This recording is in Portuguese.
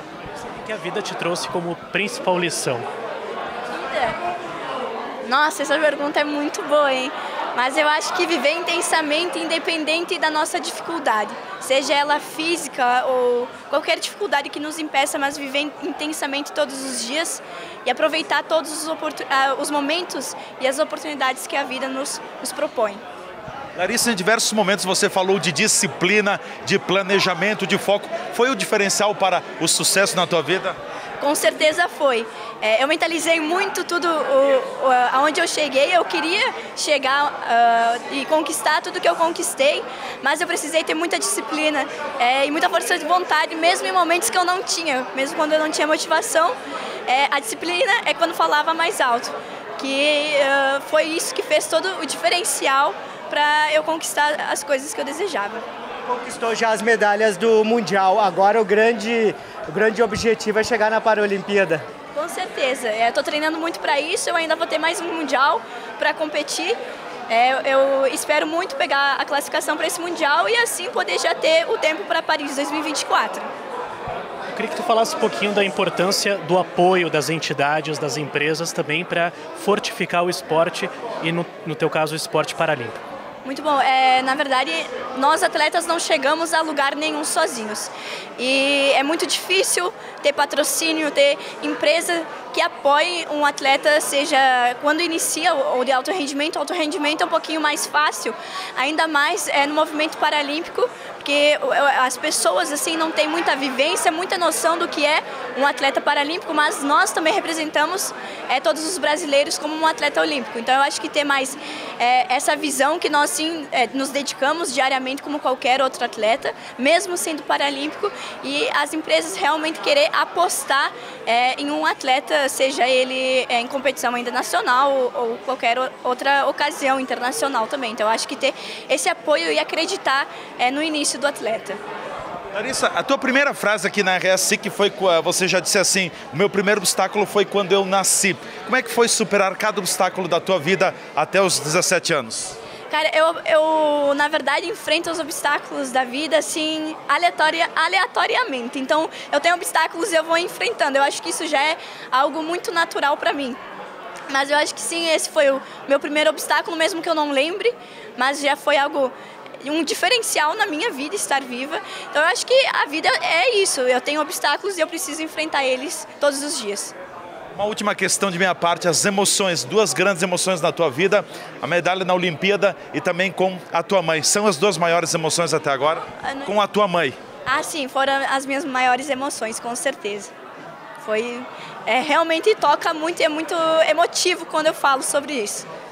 O que a vida te trouxe como principal lição? Vida nossa, essa pergunta é muito boa, hein? Mas eu acho que viver intensamente, independente da nossa dificuldade, seja ela física ou qualquer dificuldade que nos impeça, mas viver intensamente todos os dias e aproveitar todos os, ah, os momentos e as oportunidades que a vida nos, nos propõe. Larissa, em diversos momentos você falou de disciplina, de planejamento, de foco. Foi o diferencial para o sucesso na tua vida? Com certeza foi. É, eu mentalizei muito tudo o, o, aonde eu cheguei. Eu queria chegar uh, e conquistar tudo que eu conquistei, mas eu precisei ter muita disciplina é, e muita força de vontade, mesmo em momentos que eu não tinha, mesmo quando eu não tinha motivação. É, a disciplina é quando falava mais alto, que uh, foi isso que fez todo o diferencial para eu conquistar as coisas que eu desejava. Conquistou já as medalhas do Mundial. Agora o grande, o grande objetivo é chegar na Paralimpíada. Com certeza. É, Estou treinando muito para isso. Eu ainda vou ter mais um Mundial para competir. É, eu espero muito pegar a classificação para esse Mundial e assim poder já ter o tempo para Paris 2024. Eu queria que tu falasse um pouquinho da importância do apoio das entidades, das empresas também para fortificar o esporte e, no, no teu caso, o esporte paralímpico. Muito bom. É, na verdade, nós atletas não chegamos a lugar nenhum sozinhos. E é muito difícil ter patrocínio, ter empresa que apoie um atleta, seja quando inicia o de alto rendimento, alto rendimento é um pouquinho mais fácil, ainda mais é, no movimento paralímpico, porque as pessoas assim não têm muita vivência, muita noção do que é um atleta paralímpico, mas nós também representamos é, todos os brasileiros como um atleta olímpico. Então eu acho que ter mais é, essa visão que nós sim é, nos dedicamos diariamente como qualquer outro atleta, mesmo sendo paralímpico, e as empresas realmente querer apostar em um atleta, seja ele é, em competição ainda nacional ou, qualquer outra ocasião internacional também. Então acho que ter esse apoio e acreditar é, no início do atleta. Larissa, a tua primeira frase aqui na RSC foi, você já disse assim, o meu primeiro obstáculo foi quando eu nasci. Como é que foi superar cada obstáculo da tua vida até os 17 anos? Cara, eu, eu na verdade enfrento os obstáculos da vida assim aleatoria, aleatoriamente. Então, eu tenho obstáculos e eu vou enfrentando. Eu acho que isso já é algo muito natural para mim. Mas eu acho que sim, esse foi o meu primeiro obstáculo, mesmo que eu não lembre, mas já foi algo um diferencial na minha vida estar viva. Então eu acho que a vida é isso. Eu tenho obstáculos e eu preciso enfrentar eles todos os dias. Uma última questão de minha parte, as emoções, duas grandes emoções na tua vida, a medalha na Olimpíada e também com a tua mãe. São as duas maiores emoções até agora? Com a tua mãe. Ah, sim, foram as minhas maiores emoções, com certeza. Foi, é, realmente toca muito e é muito emotivo quando eu falo sobre isso.